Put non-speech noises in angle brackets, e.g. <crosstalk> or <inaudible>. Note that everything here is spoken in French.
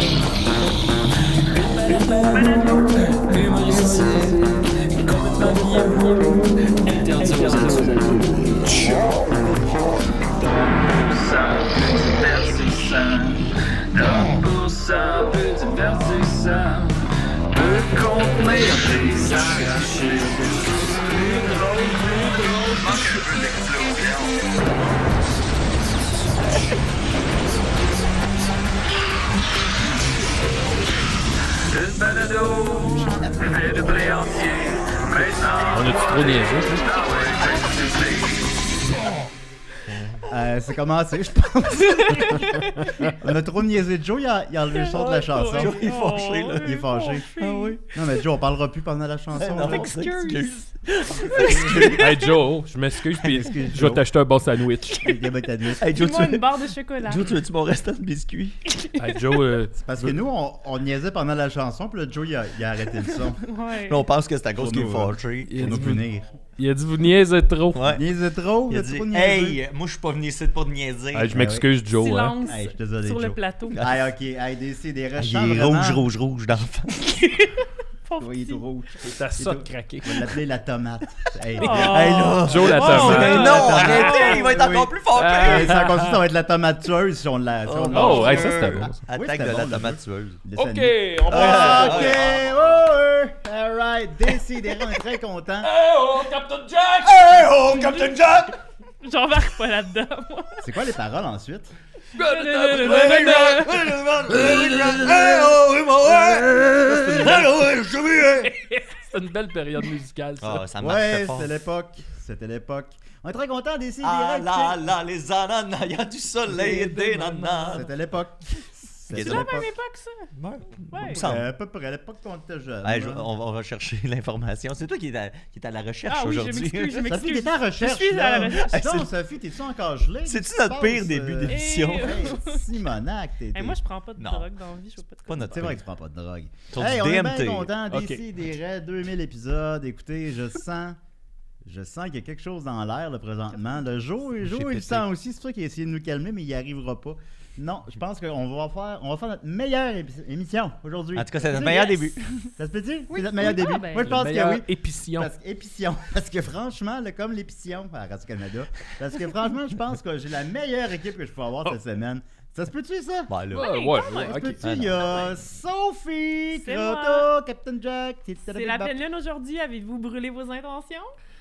Humoristique, complètement vieillot, interdit aux adultes. Ciao! Ça peut divertissant, donc pour ça peut divertissant, peut contenir des arachides. Plus drôle, plus drôle, plus drôle. Une balado, fait de blé entier, maintenant, On a-tu trop niaisé? ça? ah ouais, ben, tu sais. Euh, c'est commencé, je pense. On a trop niaisé. Joe, il a, il a enlevé le son de la chanson. Joe, il est fâché, là. Il est fâché. Ah oui. Non, mais Joe, on parlera plus pendant la chanson. là. Excuse. Hey Joe, je m'excuse, puis Excuse, je vais Joe. t'acheter un bon <laughs> sandwich. Les gars, ben, t'as dit. Hey, Joe, tu Fais-moi veux... une barre de chocolat. Joe, tu veux-tu mon restant de biscuits? Hey Joe, euh, Parce que nous, on, on niaisait pendant la chanson, puis là, Joe, il a, il a arrêté le son. Ouais. Là, on pense que c'est à cause qu'il est Pour nous, fâché. il, a Pour nous dit, vous- punir. il a dit vous niaisez trop. Ouais. Niaisez trop, Il il a a dit, trop niaisé. hey, euh, moi, je suis pas venu ici pour te niaiser. Hey, je m'excuse Joe. Hein. Silence Hey, je suis désolé, sur le Joe. plateau. Hey, ok, hey, DC, des restes. Ah, Il est rouge, rouge, rouge d'enfant. Pauvre Oui, il petit. est rouge. T'as ça de craquer. On va l'appeler la tomate. <laughs> Hey. Oh. <laughs> Hey, là. Joe la Oh, tomate. Mais Ah, non, attends. arrêtez, il va être Oui. encore plus fâché. Ah. Hey, ça, continue, ça va être la tomate tueuse si on l'a. si on l'a- Oh, mon hey, Dieu. ça, c'était bon, ça. Oui, Attaque c'était de bon, la le tomate jeu. tueuse. Le Ok, Sani. on passe. Ah, Ok, oh, all right, décidé, on est très content. Oh, Captain Jack! <laughs> Hey, oh, Captain Jack! J'embarque pas là-dedans, moi. <laughs> C'est quoi les paroles ensuite? hein. C'est une belle période musicale, ça. Ah, ça marche Ouais, fort. c'était l'époque. C'était l'époque. On est très content d'essayer Ah direct. là tu là, les ananas, il y a du soleil et des nanas. sais. C'était l'époque. C'est C'était la À la même époque, ça. Ouais. Il me semble. Euh, à peu près l'époque qu'on était jeune. Hey, je- on, va- on va chercher <laughs> l'information. C'est toi qui es à, qui est à la recherche Ah oui, je aujourd'hui. m'excuse, je Sophie, m'excuse. t'étais à la recherche. Je suis à la là. recherche. Hey, Non, Sophie, t'es-tu encore gelée? C'est-tu Qu'est-ce qui notre se pire passe, début euh, d'émission? Et- hey, Simonac, t'es. Hey, moi, je prends pas de Non. drogue dans la vie, je veux pas de Pas notre C'est vrai que tu prends pas de drogue. Sur hey, du on est DMT. bien content Ok. d'ici des raids, 2000 épisodes. Écoutez, je sens, je sens qu'il y a quelque chose dans l'air là, présentement. Le jour, le jour, J'ai il le pété. sent aussi. C'est toi qui a essayé de nous calmer, mais il n'y arrivera pas. Non, je pense qu'on va faire, on va faire notre meilleure épi- émission aujourd'hui. En tout cas, c'est notre Yes. meilleur début. Ça se peut dire? c'est notre meilleur Ah, début. ben. Moi, Le je pense meilleur que oui. Épicillon. Parce que, épition. <laughs> Parce que franchement, là, comme l'épition à Radio-Canada, parce que franchement, je pense que j'ai la meilleure équipe que je peux avoir Oh. cette semaine. Ça se peut-tu, ça? Bah, là. Ouais, ouais, ouais, Est-ce ok. que tu y as Sophie, Ah, C'est Croto, moi. Captain Jack, C'est la pleine lune aujourd'hui. Avez-vous brûlé vos intentions?